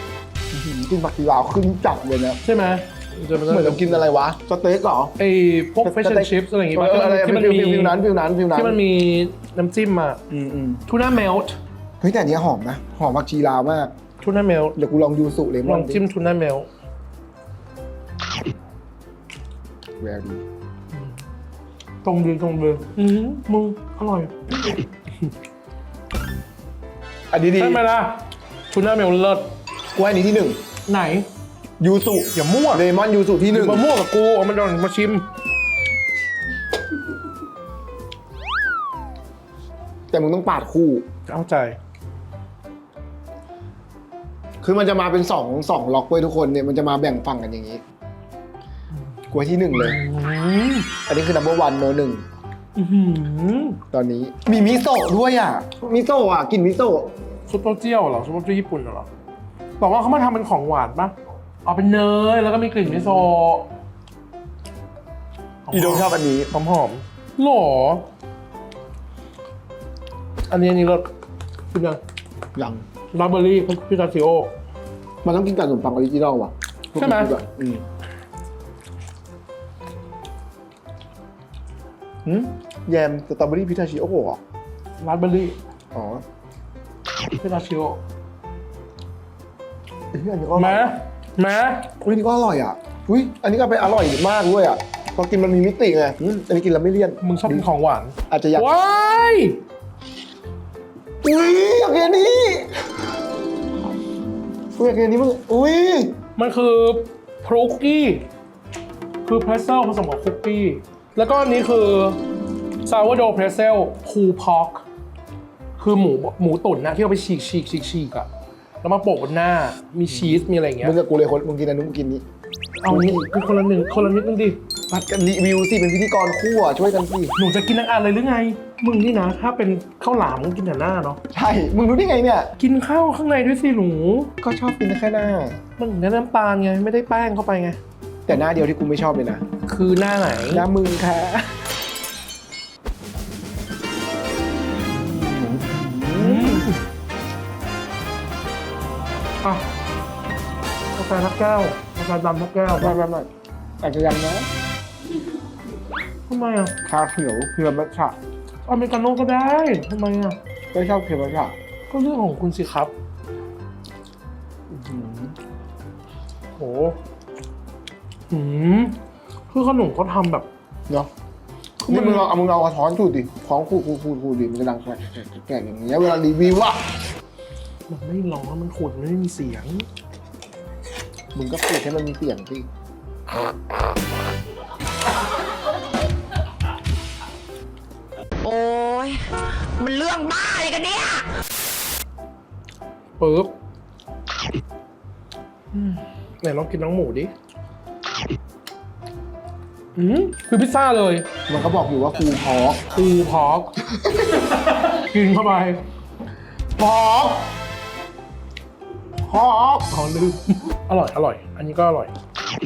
อื้อหือกินผักชีลาวขึ้นจับเลยนะใช่ไหมจะเหมือนเรากินอะไรวะสเต็กเหรอไอ้พวก fish and chips อะไรอย่างงี้ป่ะเอออะไรที่มันฟิวมีฟิวนั้นฟิวนั้นฟิวนั้นที่มันมีน้ำจิ้มอะอืมอืมทูน่าเมลต์เฮ้ยแต่อันเนี้ยหอมนะหอมผักชีลาวมากทูน่าเมลต์เดี๋ยวกูลองยูสุเลมลออนงจิ้มทูน่าเมลต์ แววดีตรงดีตรงเลยอือมึงอร่อย อันนี้ดีใช่ไหมล่ะทูน่าเมลต์เลิศกูให้อันนี้ที่หนึ่งไหน ยูสุอย่ามั่วเลมอนยูสุที่หนึ่งมามั่วกับกูเอามาดอนมาชิม แต่มึงต้องปาดคู่ เข้าใจ คือมันจะมาเป็นสองสองล็อกเว้ยทุกคนเนี่ยมันจะมาแบ่งฝั่งกันอย่างนี้ กูให้ที่หนึ่งเลยอืมอันนี้คือ number one โนหนึ่งอื้อหือตอนนี้มีมิโซะด้วยอะ มิโซะอะกลินมิโซะซุปเปอร์เจียวเหรอซุปเปอร์เจียวญี่ปุ่นเหรอบอกว่าเขามาทำเป็นของหวานปะเอาเป็นเนยแล้วก็มีกลิ่นมิโซะอีโดมชอบอันนี้ หอมหอมๆหรออันนี้อันนี้รสคือยังยัง ราเบอร์รี่พิซาชิโอ มันต้องกินกับขนมปังออริจินอลว่ะใช่ไหม อืม หืมแยมสตรอเบอรี่พิทาชิโอเหรอราสเบอร์รี่อ๋อพิซาชิโอเฮ้ยอันนี้ก็อร่แม้อยแม้อุ้ยอันนี้ก็อร่อยอะอุ้ยอันนี้ก็ไปอร่อยมากด้วยอะพอกินมันมีมิติไงอืมอันนี้กินแล้วไม่เลี่ยนมึงชอบกินของหวานอาจจะอยากว้ายอุ้ยอยากกินอันนี้อุ้ยอยากกินอันนี้มึงอุ้ยมันคือพรุกกี้ คือเพรสเซลผสมกับคุกกี้ แล้วก็อันนี้คือซาวโดเพรสเซลพูพอกคือหมูหมูตุ๋นนะที่เอาไปฉีกฉีกฉีกฉีกอะแล้วมาโปะบนหน้ามีชีสมีอะไรอย่างเงี้ยมึงกับกูเลยคนมึงกินอันนู้นมึงกินนี้เอานี่คือคนละหนึ่งคนละนิดนึงดิผัดกันรีวิวสิเป็นพิธีกรคู่อะช่วยกันสิหนูจะกินทั้งอันเลยหรือไง มึงนี่นะ ถ้าเป็นข้าวหลามมึงกินแต่หน้าเนาะใช่ มึงรู้ได้ไงเนี่ย กินข้าวข้างในด้วยสิหนูก็ชอบกินแค่หน้ามันถึงได้น้ำตาลไงไม่ได้แป้งเข้าไปไง แต่หน้าเดียวที่กูไม่ชอบเลยนะ คือหน้าไหนหน้ามึงค่ะ อะกาแฟทักแก้วกาแฟดำทักแก้วไม่ไม่ไม่อาจจะยังนะทำไมอะชาเขียวเพื่อมัทฉะอเมริกาโน่ก็ได้ทำไมอะ ก็ชอบเค็มรสชาติก็เรื่องของคุณสิครับโหหืม คือขนมเขาทำแบบ เนาะนี่มึงลองเอามึงลองเอาช้อนสูดดิช้อนขูดขูดขูดขูดดิมันจะดังแกะแกะแกะอย่างเงี้ยเวลารีวิวอะมันไม่ร้อนมันขูดมันไม่มีเสียง มึงก็ขูดให้มันมีเสียงสิโอ้ย มันเรื่องบ้าอะไรกันเนี่ย ปึ๊บอืมไหนลองกินน้องหมูดิ อืมคือพิซซ่าเลย มันก็บอกอยู่ว่าฟูพอกคือพอกกินเข้าไปพอกพอกขอลืม อร่อย อร่อย อันนี้ก็อร่อย